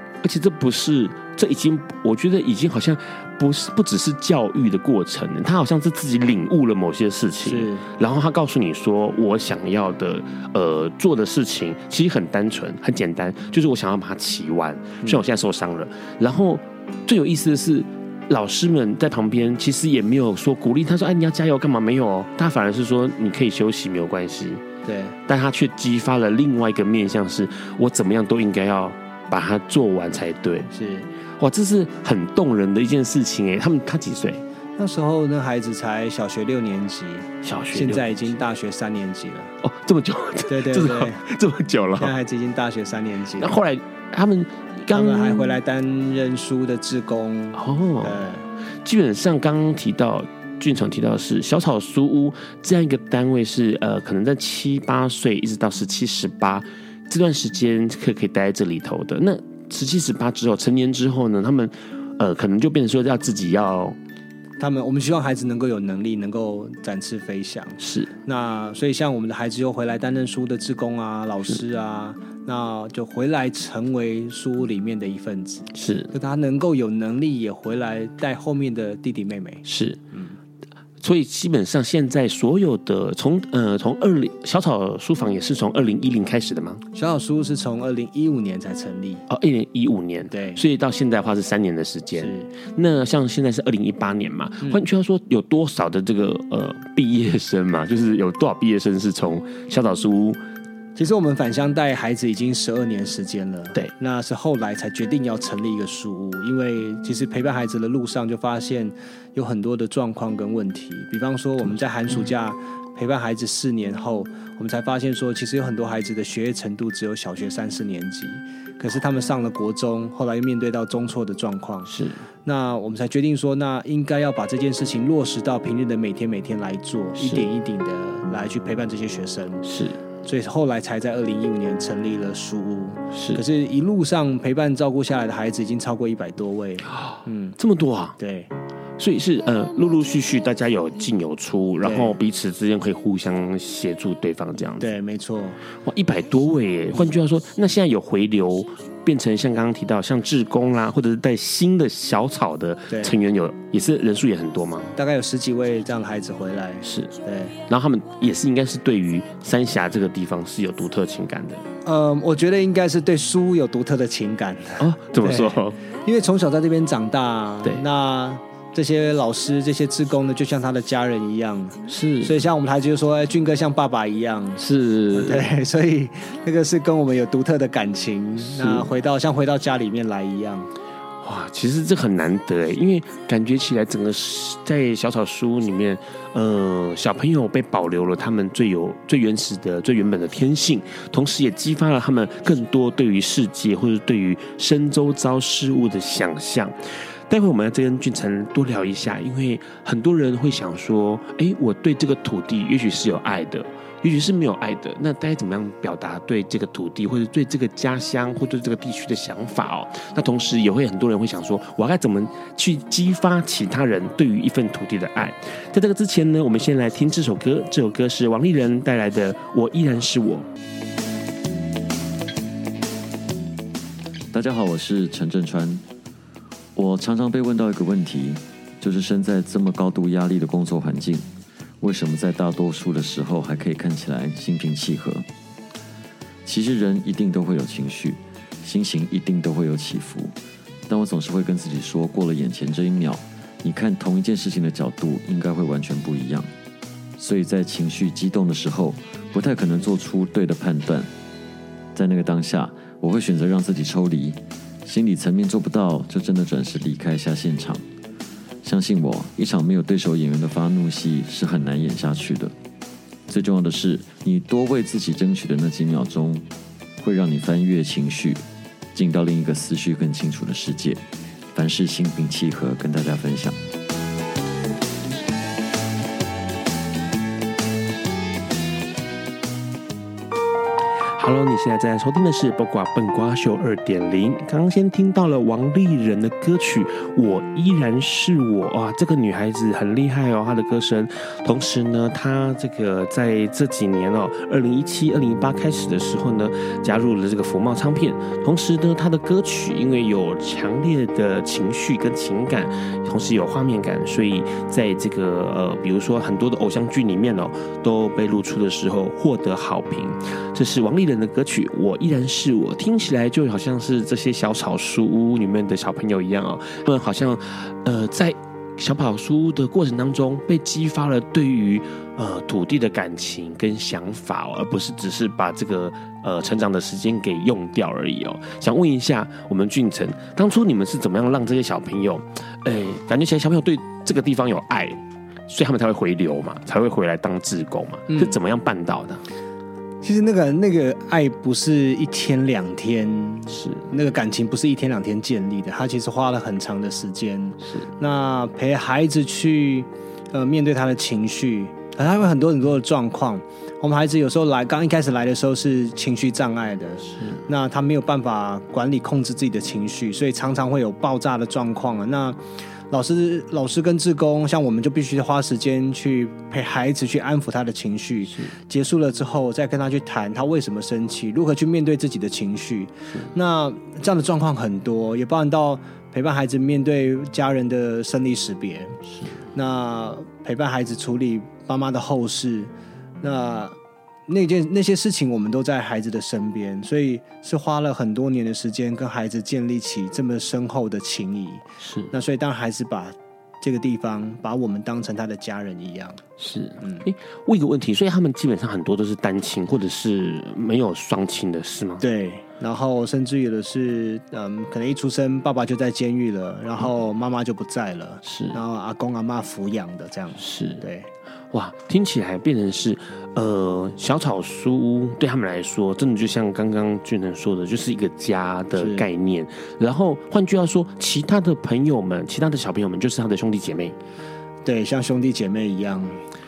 而且这不是，这已经我觉得已经好像不是不只是教育的过程，他好像是自己领悟了某些事情，是然后他告诉你说我想要的呃做的事情其实很单纯很简单，就是我想要把它骑完，虽然我现在受伤了，然后最有意思的是。老师们在旁边其实也没有说鼓励他说：“哎，你要加油干嘛？”没有哦，他反而是说：“你可以休息，没有关系。”对，但他却激发了另外一个面向是，我怎么样都应该要把它做完才对。是哇，这是很动人的一件事情哎。他们他几岁？那时候那孩子才小学六年级，小学现六在已经大学三年 级了。哦，这么久，对对这对，么现这么久在了。孩子已经大学三年级那了，后来他们他刚们还回来担任书的志工。哦对，，基本上刚刚提到。俊成提到的是小草书屋这样一个单位是呃，可能在七八岁一直到十七十八这段时间可以可以待在这里头的。那十七十八之后，成年之后呢，他们呃可能就变成说要自己要他们我们希望孩子能够有能力，能够展翅飞翔。是那所以像我们的孩子又回来担任书的志工啊、老师啊，那就回来成为书屋里面的一份子。是就他能够有能力也回来带后面的弟弟妹妹。是，嗯所以基本上现在所有的从呃从二零小草书房也是从二零一零开始的吗？小小书屋是从二零一五年才成立，哦，二零一五年，对所以到现在的话是三年的时间。是那像现在是二零一八年嘛，嗯换句话说，有多少的这个呃毕业生嘛， 就是有多少毕业生是从小草书屋其实我们返乡带孩子已经十二年时间了，对，那是后来才决定要成立一个书屋，因为其实陪伴孩子的路上就发现有很多的状况跟问题，比方说我们在寒暑假陪伴孩子四年后，我们才发现说，其实有很多孩子的学业程度只有小学三四年级，可是他们上了国中，后来又面对到中辍的状况，是那我们才决定说，那应该要把这件事情落实到平日的每天每天来做，是一点一点的来去陪伴这些学生。是所以后来才在二零一五年成立了书屋。可是是，一路上陪伴照顾下来的孩子已经超过一百多位。嗯，这么多啊？对，所以是呃陆陆续续大家有进有出，然后彼此之间可以互相协助对方这样子。对，没错，哇，一百多位耶！换句话说，那现在有回流，变成像刚刚提到，像志工啦，或者是带新的小草的对成员有，也是人数也很多吗？大概有十几位这样的孩子回来。是，对，然后他们也是应该是对于三峡这个地方是有独特情感的嗯，我觉得应该是对书屋有独特的情感， 啊？怎么说？因为从小在这边长大。对那这些老师、这些志工呢，就像他的家人一样。是所以，像我们孩子就说，哎，俊哥像爸爸一样。是 对，所以那个是跟我们有独特的感情，那回到像回到家里面来一样。哇，其实这很难得哎，因为感觉起来整个在小草书屋里面，呃，小朋友被保留了他们最有最原始的、最原本的天性，同时也激发了他们更多对于世界或者对于身周遭事物的想象。待会我们要再跟俊成多聊一下，因为很多人会想说，哎，我对这个土地也许是有爱的，也许是没有爱的，那该怎么样表达对这个土地，或者对这个家乡，或对这个地区的想法哦？那同时也会很多人会想说，我该怎么去激发其他人对于一份土地的爱？在这个之前呢，我们先来听这首歌，这首歌是王丽人带来的《我依然是我》。大家好，我是陈振川。我常常被问到一个问题，就是身在这么高度压力的工作环境，为什么在大多数的时候还可以看起来心平气和？其实人一定都会有情绪，心情一定都会有起伏，但我总是会跟自己说，过了眼前这一秒，你看同一件事情的角度应该会完全不一样。所以在情绪激动的时候，不太可能做出对的判断，在那个当下，我会选择让自己抽离，心理层面做不到，就真的转身离开一下现场。相信我，一场没有对手演员的发怒戏是很难演下去的。最重要的是，你多为自己争取的那几秒钟，会让你翻越情绪，进到另一个思绪更清楚的世界。凡事心平气和跟大家分享。 Hello，你现在正在收听的是《八卦笨瓜秀》二点零。刚刚先听到了王丽人的歌曲《我依然是我》哇，这个女孩子很厉害哦，她的歌声。同时呢，她这个在这几年哦，二零一七、二零一八开始的时候呢，加入了这个福茂唱片。同时呢，她的歌曲因为有强烈的情绪跟情感，同时有画面感，所以在这个呃，比如说很多的偶像剧里面哦，都被露出的时候获得好评。这是王丽人的歌曲《我依然是我》，听起来就好像是这些小草书屋里面的小朋友一样哦，他们好像呃在小跑书屋的过程当中被激发了对于呃土地的感情跟想法、哦，而不是只是把这个呃成长的时间给用掉而已哦。想问一下我们俊成，当初你们是怎么样让这些小朋友，哎、感觉起来小朋友对这个地方有爱？所以他们才会回流嘛，才会回来当志工嘛，嗯是怎么样办到的？其实那个那个爱不是一天两天，是那个感情不是一天两天建立的，他其实花了很长的时间。是，那陪孩子去呃面对他的情绪，可能他有很多很多的状况。我们孩子有时候来，刚一开始来的时候是情绪障碍的，那他没有办法管理控制自己的情绪，所以常常会有爆炸的状况啊。那老师、老师跟志工，像我们就必须花时间去陪孩子去安抚他的情绪。结束了之后，再跟他去谈他为什么生气，如何去面对自己的情绪。那这样的状况很多，也包含到陪伴孩子面对家人的生离识别，那陪伴孩子处理爸妈的后事，那那件那些事情我们都在孩子的身边，所以是花了很多年的时间跟孩子建立起这么深厚的情谊。是那所以当孩子把这个地方把我们当成他的家人一样，是，嗯嗯，哎，问一个问题，所以他们基本上很多都是单亲，或者是没有双亲的，是吗？对，然后甚至有的是，嗯，可能一出生爸爸就在监狱了，然后妈妈就不在了，嗯是然后阿公阿妈抚养的这样，是，对，哇，听起来变成是，呃，小草书屋对他们来说，真的就像刚刚俊能说的，就是一个家的是概念。然后换句话说，其他的朋友们，其他的小朋友们，就是他的兄弟姐妹。对，像兄弟姐妹一样，